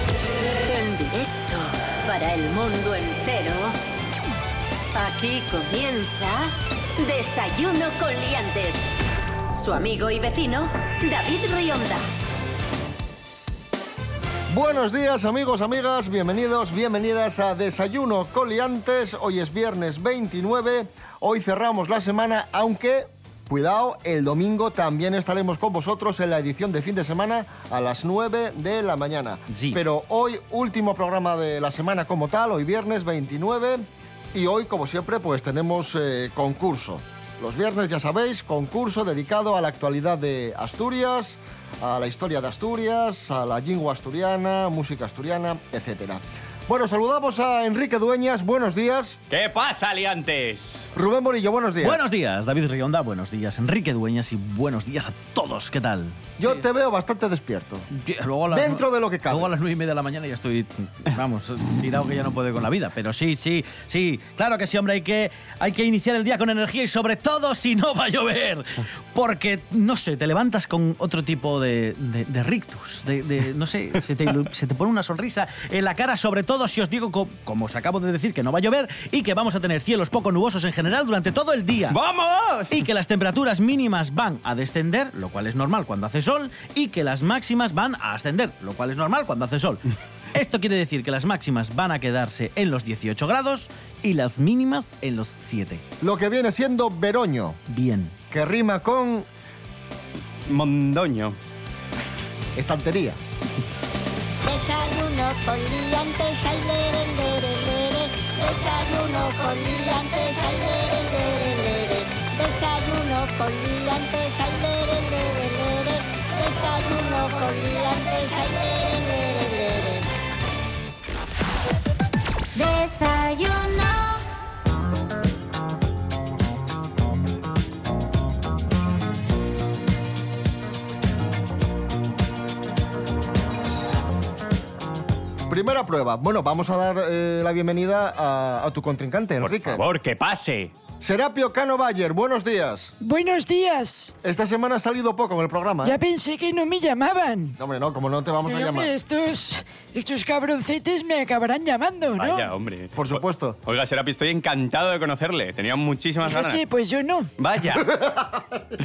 En directo para el mundo entero. Aquí comienza Desayuno con Liantes. Su amigo y vecino, David Rionda. Buenos días amigos, amigas, bienvenidos, bienvenidas a Desayuno Coliantes. Hoy es viernes 29, hoy cerramos la semana, aunque, cuidado, el domingo también estaremos con vosotros en la edición de fin de semana a las 9 de la mañana. Sí. Pero hoy último programa de la semana como tal, hoy viernes 29 y hoy como siempre pues tenemos eh, concurso. Los viernes ya sabéis, concurso dedicado a la actualidad de Asturias, a la historia de Asturias, a la lengua asturiana, música asturiana, etc. Bueno, saludamos a Enrique Dueñas, buenos días. ¿Qué pasa, Aliantes? Rubén Morillo, buenos días. Buenos días, David Rionda, buenos días, Enrique Dueñas y buenos días a todos. ¿Qué tal? Yo te veo bastante despierto. Yo- luego a las- Dentro de lo que cabe. Luego a las nueve y media de la mañana ya estoy, vamos, tirado que ya no puedo con la vida. Pero sí, sí, sí, claro que sí, hombre, hay que, hay que iniciar el día con energía y sobre todo si no va a llover. Porque, no sé, te levantas con otro tipo de, de, de rictus, de, de- no sé, se te, ilu- se te pone una sonrisa en la cara, sobre todo si os digo, co- como os acabo de decir, que no va a llover y que vamos a tener cielos poco nubosos en general durante todo el día. ¡Vamos! Y que las temperaturas mínimas van a descender, lo cual es normal cuando hace sol, y que las máximas van a ascender, lo cual es normal cuando hace sol. Esto quiere decir que las máximas van a quedarse en los 18 grados y las mínimas en los 7. Lo que viene siendo Veroño, Bien. que rima con Mondoño. estantería. Desayuno con liantes, ay, lere, lere, lere. Desayuno con liantes, ay, lere, lere, lere. Desayuno con liantes, ay, lere, lere, lere. Desayuno con liantes, ay, lere, lere, lere. Desayuno. Primera prueba. Bueno, vamos a dar eh, la bienvenida a, a tu contrincante, Por Enrique. favor, que pase. Serapio Cano Bayer, buenos días. Buenos días. Esta semana ha salido poco en el programa. ¿eh? Ya pensé que no me llamaban. No, Hombre, no, como no te vamos a Pero, hombre, llamar. estos, estos cabroncetes me acabarán llamando, ¿no? Vaya, hombre. Por supuesto. O- Oiga, Serapi, estoy encantado de conocerle. Tenía muchísimas No ganas. sé, pues yo no. Vaya,